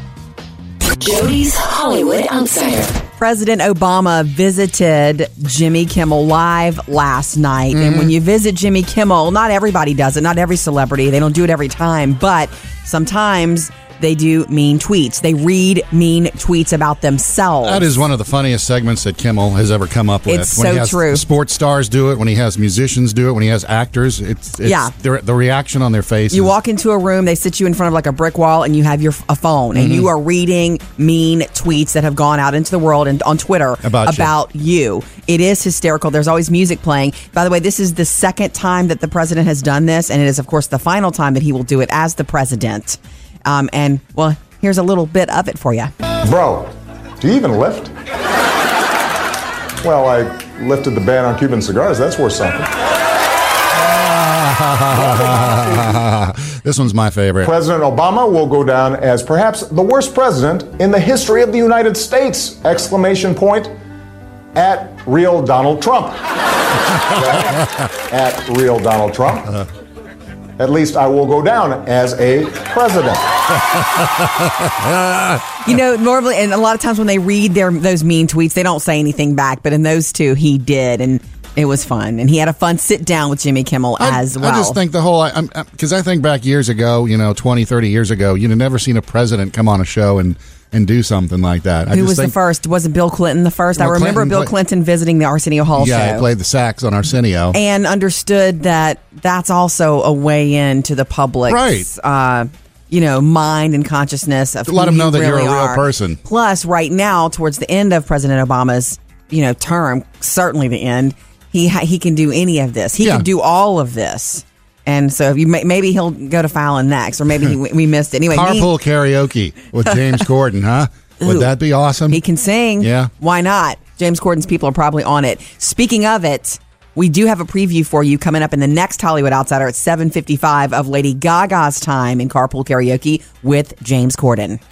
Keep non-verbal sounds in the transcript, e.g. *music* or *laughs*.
Jody's Hollywood Outsider. President Obama visited Jimmy Kimmel live last night. Mm-hmm. And when you visit Jimmy Kimmel, not everybody does it, not every celebrity. They don't do it every time, but sometimes they do mean tweets. They read mean tweets about themselves. That is one of the funniest segments that Kimmel has ever come up with. It's when he so has true. Sports stars do it. When he has musicians do it. When he has actors, it's, it's Yeah. The, the reaction on their face. You is- walk into a room, they sit you in front of like a brick wall, and you have your a phone, and Mm-hmm. you are reading mean tweets that have gone out into the world and on Twitter About you. you. It is hysterical. There's always music playing. By the way, this is the second time that the president has done this, and it is of course the final time that he will do it as the president. Um, and well, here's a little bit of it for you. Bro, do you even lift? Well, I lifted the ban on Cuban cigars. That's worth something. *laughs* this one's my favorite. President Obama will go down as perhaps the worst president in the history of the United States! Exclamation point at real *laughs* Donald Trump. at real Donald Trump. At least I will go down as a president. You know, normally, and a lot of times when they read their those mean tweets, they don't say anything back. But in those two, he did, and it was fun. And he had a fun sit down with Jimmy Kimmel I, as well. I just think the whole, because I, think back years ago, you know, 20, 30 years ago, you'd have never seen a president come on a show and, and do something like that. I who just was the think- first? Wasn't Bill Clinton the first? I Well, remember Clinton Bill play- Clinton visiting the Arsenio Hall Yeah, show he played the sax on Arsenio. and understood that that's also a way in to the public's, Right. uh, you know, mind and consciousness of let who 'em you know that you're really a real are. person. Plus, right now, towards the end of President Obama's, you know, term, certainly the end, he ha- he can do any of this. He Yeah. can do all of this. And so, if you may, maybe he'll go to Fallon next, or *laughs* maybe he, we missed it. Anyway, me- Carpool karaoke *laughs* with James Corden, huh? Would Ooh. that be awesome? He can sing. Yeah. Why not? James Corden's people are probably on it. Speaking of it, we do have a preview for you coming up in the next Hollywood Outsider at 7:55 of Lady Gaga's time in carpool karaoke with James Corden.